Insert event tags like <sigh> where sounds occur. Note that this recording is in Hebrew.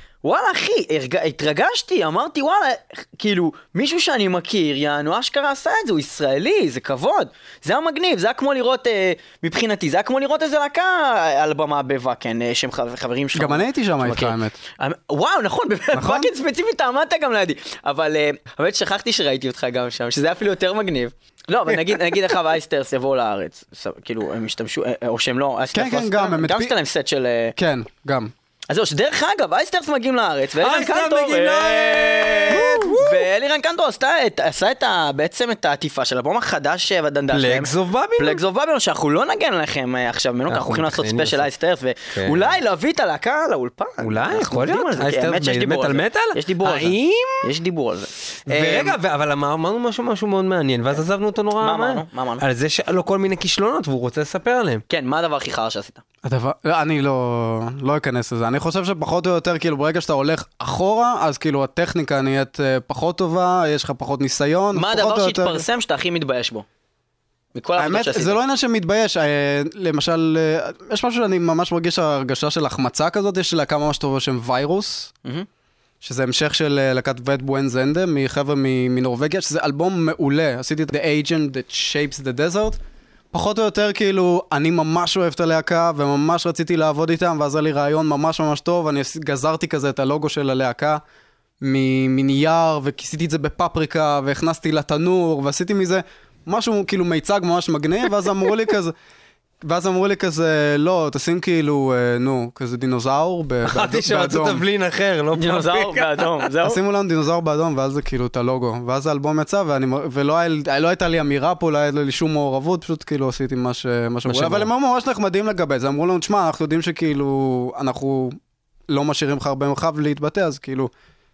וואלה אחי, הרג... התרגשתי, אמרתי וואלה, כאילו, מישהו שאני מכיר, יענו אשכרה עשה את זה, הוא ישראלי, זה כבוד. זה היה מגניב, זה היה כמו לראות, אה, מבחינתי, זה היה כמו לראות איזה להקה על הבמה בוואקן, אה, שהם חברים שלך. גם אני הייתי שם איתך, אוקיי. האמת. וואו, נכון, <laughs> נכון? פאקינג ספציפית אתה עמדת גם לידי. אבל אה, באמת שכחתי שראיתי אותך גם שם, שזה היה אפילו יותר מגניב. לא, אבל נגיד, נגיד לך ואייסטרס יבואו לארץ, כאילו, הם השתמשו, אה, או שהם לא, כן, לא עשתה- גם, הם גם עשתה להם סט של... אה, כן, גם. אז זהו, שדרך אגב, אייסטרס מגיעים לארץ, ואלירן אייסטרס קנטור, מגיעים אה, לארץ! ואלירן את- עשה את ה- בעצם את העטיפה של הבום החדש אה, והדנדש שלהם. פלגס אוף בבילון? פלגס אוף בבילון, שאנחנו לא נגן לכם אה, עכשיו ממנו, כי אנחנו הולכים לעשות ספיישל. אייסטרס, כן. ואולי להביא את הלהקה לאולפן. אולי, יכול להיות. האמת שיש באמת דיבור על זה. יש דיבור על זה. האם? יש דיבור על זה. ורגע, אה, אבל אמר- אמרנו משהו משהו מאוד מעניין, ואז עזבנו אותו נורא מה מהר. אמרנו? מה אמרנו? על זה שהיה לו כל מיני כישלונות והוא רוצה לספר עליהם. כן, מה הדבר הכי חרא שעשית? הדבר, לא, אני לא, לא אכנס לזה. אני חושב שפחות או יותר, כאילו, ברגע שאתה הולך אחורה, אז כאילו הטכניקה נהיית אה, פחות טובה, יש לך פחות ניסיון. מה פחות הדבר או יותר- שהתפרסם שאתה הכי מתבייש בו? מכל העבודות האמת, שעשית. זה לא עניין שמתבייש, אה, למשל, אה, יש משהו שאני ממש מרגיש הרגשה של החמצה כזאת, יש להקה ממש טובה בשם ויירוס, מהמם. שזה המשך של אה, להקת וט בואן זנדה, מחבר'ה מ- מנורבגיה, שזה אלבום מעולה, עשיתי את The Agent That Shapes the Desert, פחות או יותר כאילו, אני ממש אוהב את הלהקה, וממש רציתי לעבוד איתם, ואז היה לי רעיון ממש ממש טוב, אני גזרתי כזה את הלוגו של הלהקה. מנייר, וכיסיתי את זה בפפריקה, והכנסתי לתנור, ועשיתי מזה משהו, כאילו מיצג ממש מגניב, ואז אמרו לי כזה, ואז אמרו לי כזה, לא, תשים כאילו, אה, נו, כזה דינוזאור באדום. שמצאו תבלין אחר, לא דינוזאור פרפיקה. <laughs> באדום, זהו. שימו לנו דינוזאור באדום, ואז זה כאילו את הלוגו. ואז האלבום יצא, ולא לי- לא הייתה לי אמירה פה, לא היה לי שום מעורבות, פשוט כאילו עשיתי מה שאמרו לי. אבל הם היו ממש נחמדים לגבי זה, אמרו לנו, תשמע, אנחנו יודעים שכאילו, אנחנו לא משאירים לך הרבה מרחב להתבטא, אז כאילו,